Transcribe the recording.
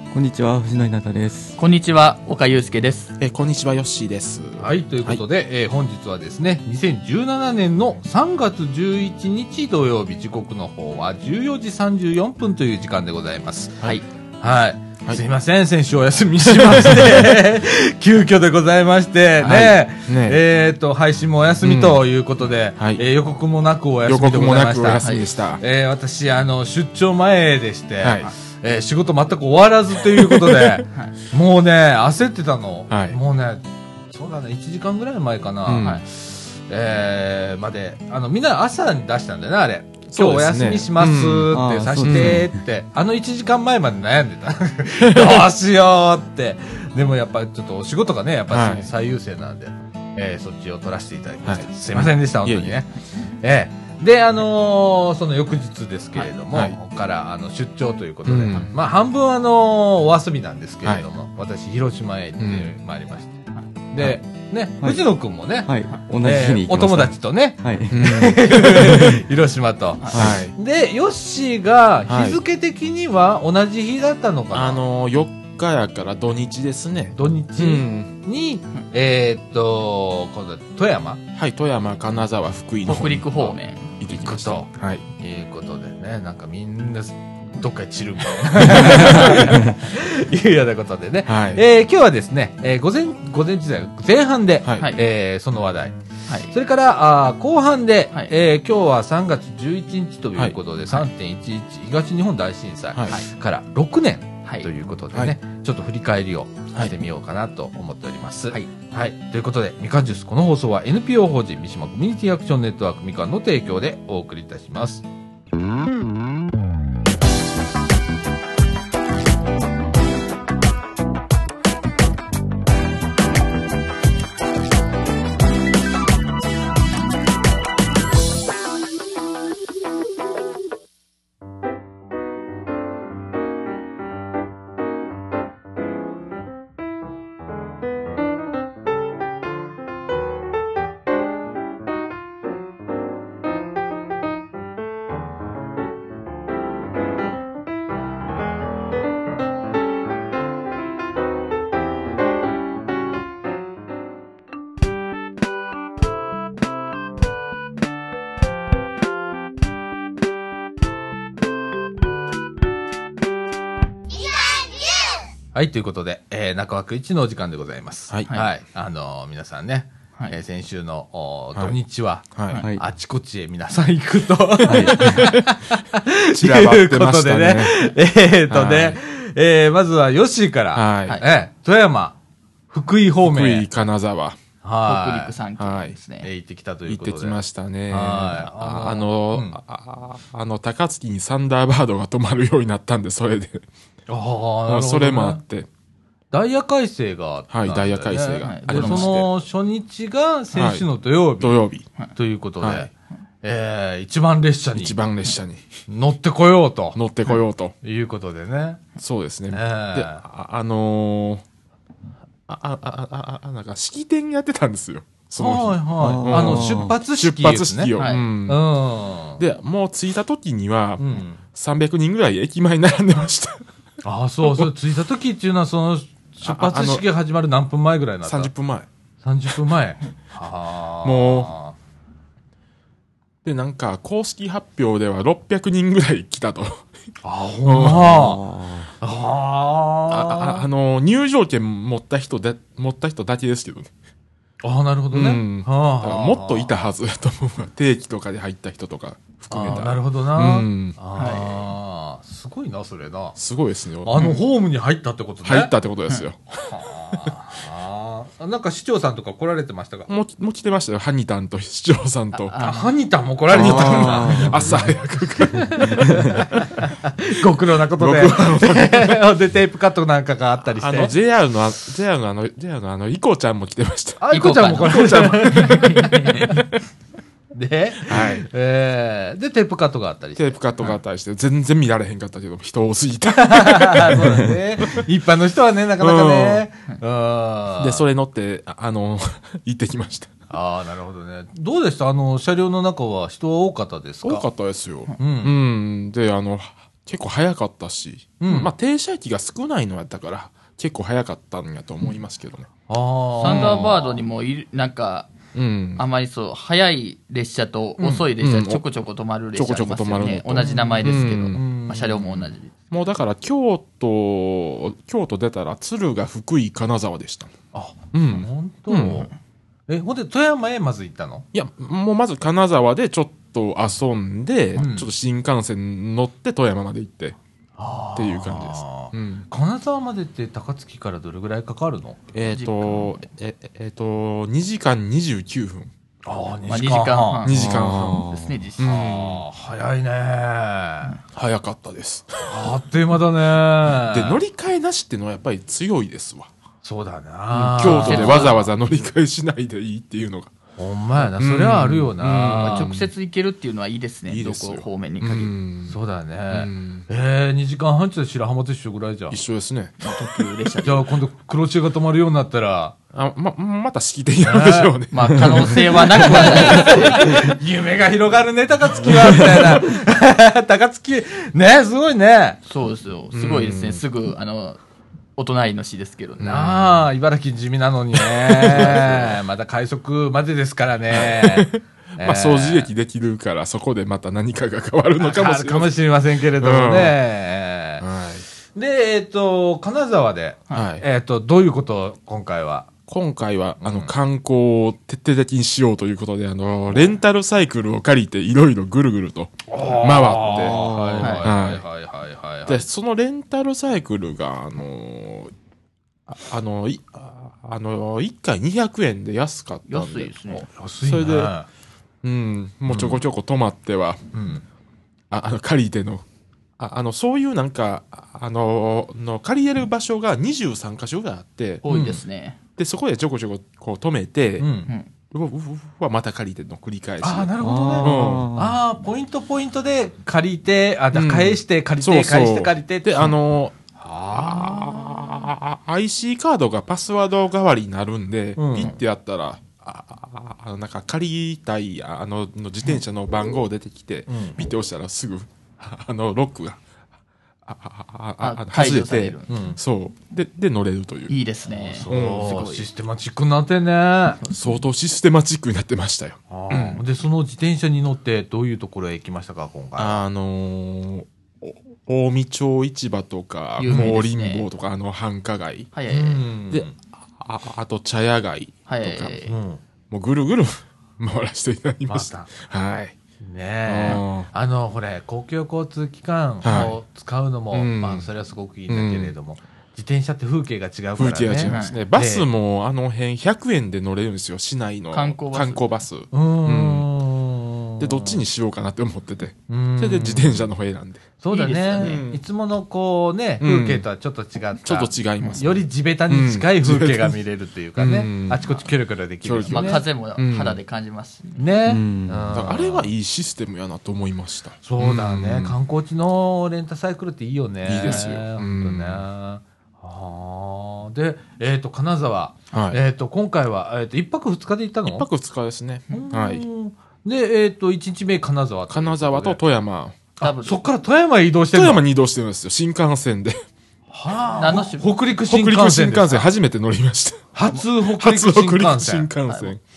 こんにちは、藤野稲田です。こんにちは、岡祐介です。えーこんにちは、ヨッシーです。はい、ということで、えー本日はですね、2017年の3月11日土曜日、時刻の方は14時34分という時間でございます。はい。はい。はいすいません、先週お休みしまし て、急遽でございまして、はねいねえーと、配信もお休みということで、うんはいえー予告もなくお休予みで告ごもざいまなしくおた。休みでした。えー私、あの、出張前でして、はいえー仕事全く終わらずということで、もうね、焦ってたの。はいもうね、そうだね、1時間ぐらい前かな、うんはいえーまで、あの、みんな朝に出したんだよね、あれ。今そ日うおですね休みしますって、うんあーさしてって、あの1時間前まで悩んで た。どうしようって。でもやっぱちょっとお仕事がね、やっぱはい最優先なんで、えーそっちを取らせていただきました。はいすいませんでした、本当にいえいね。ええで、あのーその翌日ですけれども、はいここからあの出張ということで、うんまあ半分あのーお遊びなんですけれども、私、広島へ行ってまいりました。で、ね、はい藤野くんもね、はい、同じえ日えに行おきまし友た。達とね、はい。広島と。はい。で、ヨッシーが日付的には同じ日だったのかな、あのー、4日やから土日ですね。土日うん。に、えーっと、今度は富山はい、富山、金沢、福井の方北陸方面。行ってきまし行た。くはい。ということでね、なんかみんな、どっかへ散るみた いな。いうような ことでね。はいえー今日はですね、えー午前、午前時代、前半で、はいはいえーその話題。はい。それから、あー後半で、はいえー今日は3月11日ということで、3.11東日本大震災はいから6年はいと。いうことでね、ちょっと振り返りをしてみようかなと思っております。はい。はい。ということで、みかんジュース、この放送は NPO 法人三島コミュニティアクションネットワークみかんの提供でお送りいたします。はい。ということで、えー、中枠一のお時間でございます。はいはい。あのー皆さんね、はいえー先週のおーは土い日は、はい。はい。あちこちへ皆さん行くと、散らばといっうてこまとしでたねね。。 えーっとね、はいえー、まずはヨッシーから、はいえー富山、福井方福面、井、金沢、は北い陸三県ですえーね。行ってきたとい行うっことで。てきましたね。はいあああののうん、ああの、高槻にサンダーバードが止まるようになったんで、それで。あーなるほどもうねそれもあって。ダイヤ改正があったんだよね、はいダイヤ改正がありで、ましてその初日が先週の土曜日土曜日、ということで、はいえー一番列車に一番列車に乗ってこようと乗ってこようと。いうことでね。そうですね。えで、えああのー、あ、あ、あ、あ、あ、なんか式典やってたんですよ。そはのいは日い。うんあの、出発式出です発ね。式を。はいうんうん。で、もう着いた時にはう、ん。 300人ぐらい駅前に並んで ました。ああ、そうそう。着いた時っていうのは、その、出発式が始まる何分前ぐらいなんだ30分前。 30分前。 あーもで、なんか、公式発表では600人ぐらい来たと。あ、ほんま。あああああのー、入場券持った人だ、持った人だけですけどね。ああ、なるほどね。うんはあだからもっといたはずだと思うわ。定期とかで入った人とか含めあたあらなるほどな。うんああ、すごいな、それな。すごいですね。あのホームに入ったってことね。入ったってことですよ。ああ。なんか市長さんとか来られてましたが。もう、もう来てましたよ。ハニタンと市長さんと。あ、ハニタンも来られてたんだ。朝早くから。ご苦労なことで。で、テープカットなんかがあったりあしの、て。 JR のあ、JR のあの、JR のあの、イコちゃんも来てました。あ、いこちゃんも来られてた。 で、はい。えー、で、テープカットがあったりして。テープカットがあったりして、全然見られへんかったけど、人多すぎた。あーそうだね。一般の人はね、なかなかね。うん。 で、それ乗って、ああの、行ってきました。ああ、なるほどね。どうでしたあの、車両の中は人は多かったですか多かっったですよ。た。うん。うん。で、あの、結構早かったし、うんまあ停車駅が少ないのやったから、結構早かったんやと思いますけどね。あーサンダーバードにもいる、なんか、うん。あまりそう、早い列車と遅い列車、ちょこちょこ止まる列車ありますちょこちょこ止よまるねの。と同じ名前ですけど、んまあ車両も同じ。もうだから京都、京都出たら敦賀、福井、金沢でした。あ、うん。本当、うんえ、ほんで、富山へまず行ったのいや、もうまず金沢でちょっと遊んで、うんちょっと新幹線乗って富山まで行って、っていう感じですあ。ーうん。金沢までって高槻からどれぐらいかかるのえっ、と、えっ、えーと、2時間29分。ああ、まあ、2時間半。 2時間半。あですね、実う際。ん。ああ、早いねー。早かったです。あっという間だねで、ー。乗り換えなしってのはやっぱり強いですわ。そうだなー。京都でわざわざ乗り換えしないでいいっていうのが。ほんまやな。それはあるよなまあー。直接行けるっていうのはいいですね、いいでどすよこ方面にう限り。ん。そうだねうー。んえー、2時間半って言ったら白浜と一緒ぐらいじゃん。一緒ですね。特急列車じゃあ今度黒潮が止まるようになったら、あ、ま、また式典やるでしょうね。まあ、可能性はなくは ない。夢が広がるね、高槻 は、みたいな。高槻、ね、すごいね。そうですよ。すごいですね。すぐ、あの、お隣の市ですけどね。なあ、茨城地味なのに ね。まだ快速までですからね。まあ、掃除駅できるから、そこでまた何かが変わるのかもしれかない。もしれませんけれどもうんね。はい。で、えっ、と、金沢で、はいえっ、と、どういうことを今回は。今回は、あの、観光を徹底的にしようということで、あの、レンタルサイクルを借りて、いろいろぐるぐると回って、はいははいはいはいはいい。で、はそのレンタルサイクルが、あの、ああの、いああの、1回200円で安かったん安で。いですね。い。安いね。それでうん。もうちょこちょこ泊まっては、うん。ああの、借りての。ああの、そういうなんか、あの、の借りれる場所が23箇所ぐらいあって、多いですね。で、そこでちょこちょここう止めて、う。うんわうわうわまた借りての繰り返し。ああ、なるほどね。あああ、ポイントポイントで借りて、あ、だうん返して借りて、そうそう返して借りてって。で、あ、の、あああ IC カードがパスワード代わりになるんで、うんピッてやったら、あああのなんか借りたいあのの自転車の番号出てきて、うんピッて押したらすぐ、ああの、ロックが、ああああああの解外れ除されてる、んそう。で、で、乗れるという。いいですあ。ね。うんすそう、ごいシステマチックになってんね。あ相当システマチックになってましたよ。ーで、その自転車に乗って、どういうところへ行きましたか、今回。あのー、お近江町市場とか、有名高ですね林坊とか、あの繁華街。早うい。んで、ああと茶屋街。早うい。ん。もうぐるぐる 回らせていただきました。まはい。ねえうん。あの、ほれ、公共交通機関はを使うのも、うんまあ、それはすごくいいんだけれども、自転車って風景が違うから風ね。景が違いますね。バスもあの辺100円で乗れるんですよ、市内の観光バスバスうーん。で、どっちにしようかなって思ってて。うんそれで自転車の方選んで。そうだいいですよねねいつものこうね、うん風景とはちょっと違った。ちょっと違いますねより地べたに近い風景がうん見れるというかね、うんあちこちキョロキョロできるし、ね。まあ、風も肌で感じますしね、うね。んうんだからあれはいいシステムやなと思いました。そうだね、うん観光地のレンタサイクルっていいよね。いいですよほうんんとね。ああ。で、えっ、と、金沢。はい。えっ、と、今回は、えっ、と、一泊二日で行ったの一泊二日ですね。は。うい。ーんで、えっ、と、一日目金沢ということで。金沢と富山。ダあブルそっから富山へ移動してるの富山に移動してるんですよ、新幹線で。はあ何の種北陸北新陸幹新線ですか。幹線初めて乗りました。初北陸初新北陸幹新線。幹線。